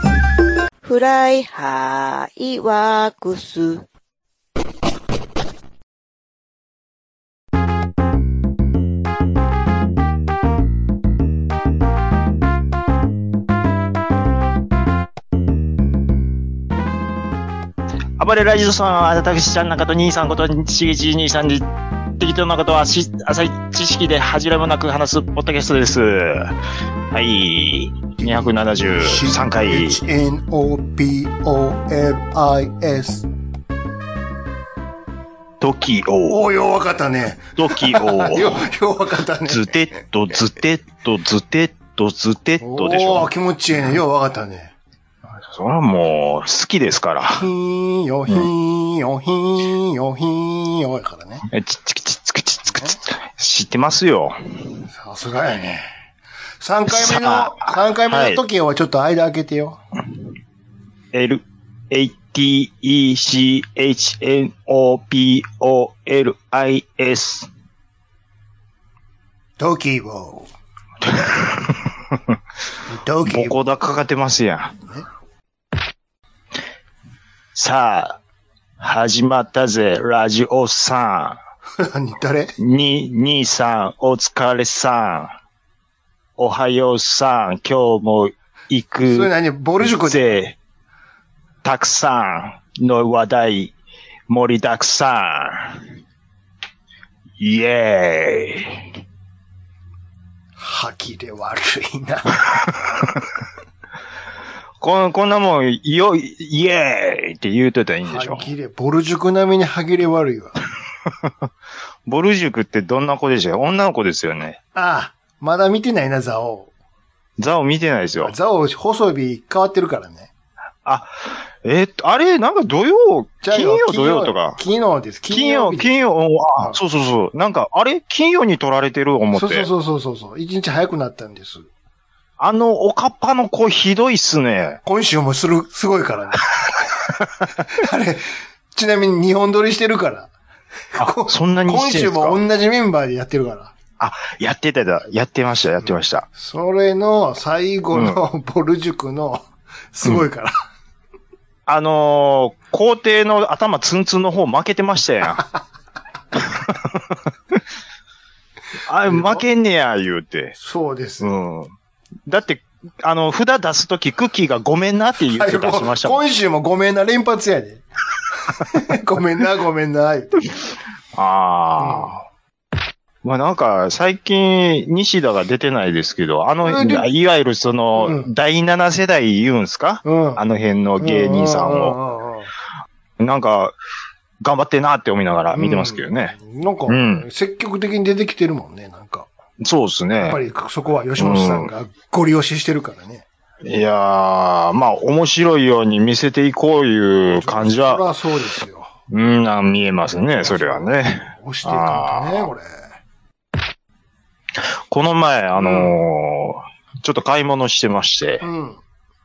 フライハイワークス。暴れラジオさんは、私、ちゃん中と兄さんこと、しげち兄さんに、適当なことはし、浅い知識で恥じらいもなく話すポッドキャストです。はい。273回。 H-N-O-P-O-L-I-S。ドキオ、おお、ようわかったね。ドキよオ、、ようわかったね。ズテッと、ズテッと、ズテッと、ズテッとでしおょー。気持ちいいね。ようわかったね。それはもう、好きですから。ひーんよ、ひーんよ、ひーんよ、ひーんよ、やからね。え、ち、ち、ち、ち、ち、ち、ち、知ってますよ。さすがやね。3回目のさ、 3回目の時はちょっと間開けてよ。 L, A, T, E, C, H, N, O, P, O, L, I, S。ドキボー。ドキボボー。コダかかってますやん。さあ、始まったぜ、ラジオさ何誰ん。に、兄さん、お疲れさん。おはようさん、今日も行それく何ボル塾で。ぜ。たくさんの話題、盛りだくさん。イエーイ。吐きで悪いな。こんこんなもん、よ、イエーイって言うとったらいいんでしょ歯。切れ、ボル塾並みに歯切れ悪いわ。ボル塾ってどんな子でしたよ女の子ですよね。ああ、まだ見てないな、ザオ。ザオ見てないですよ。ザオ、細日変わってるからね。えーっと、あれ、なんか土曜、じゃあ金曜土曜とか。金曜です。金曜、曜金曜、あうんそうそうそう。なんか、あれ金曜に取られてる思って。そうそうそうそうそう。一日早くなったんです。あの、おかっぱの子ひどいっすね。今週もする、すごいから ね。あれ、ちなみに日本撮りしてるから。あこ、そんなに今して週んすもか同じメンバーでやってるから。やってただ、やってました、やってました。それの最後のボル塾の、すごいから。あのー、皇帝の頭ツンツンの方負けてまし たやん。あれ、負けんねや、言うて。そうです。うん。だって、あの、札出すとき、クッキーがごめんなって言って出しましたもん。今週もごめんな、連発や で。ごめんな、ごめんな、言ってああ。まあなんか、最近、西田が出てないですけど、あの、えでいわゆるその、うん第7世代言うんすかうん。あの辺の芸人さんを。を。なんか、頑張ってなって思いながら見てますけどね。うん。なんかう、ん積極的に出てきてるもんね、なんか。そうですやっねぱ。りそこは吉本さんがご利用ししてるからね。いやー、まあ面白いように見せていこういう感じそりは、ゃそうですよ。うん、なん見えますね、それはね。押していかんとね、あこれ。この前、あのーちょっと買い物してましてう、ん。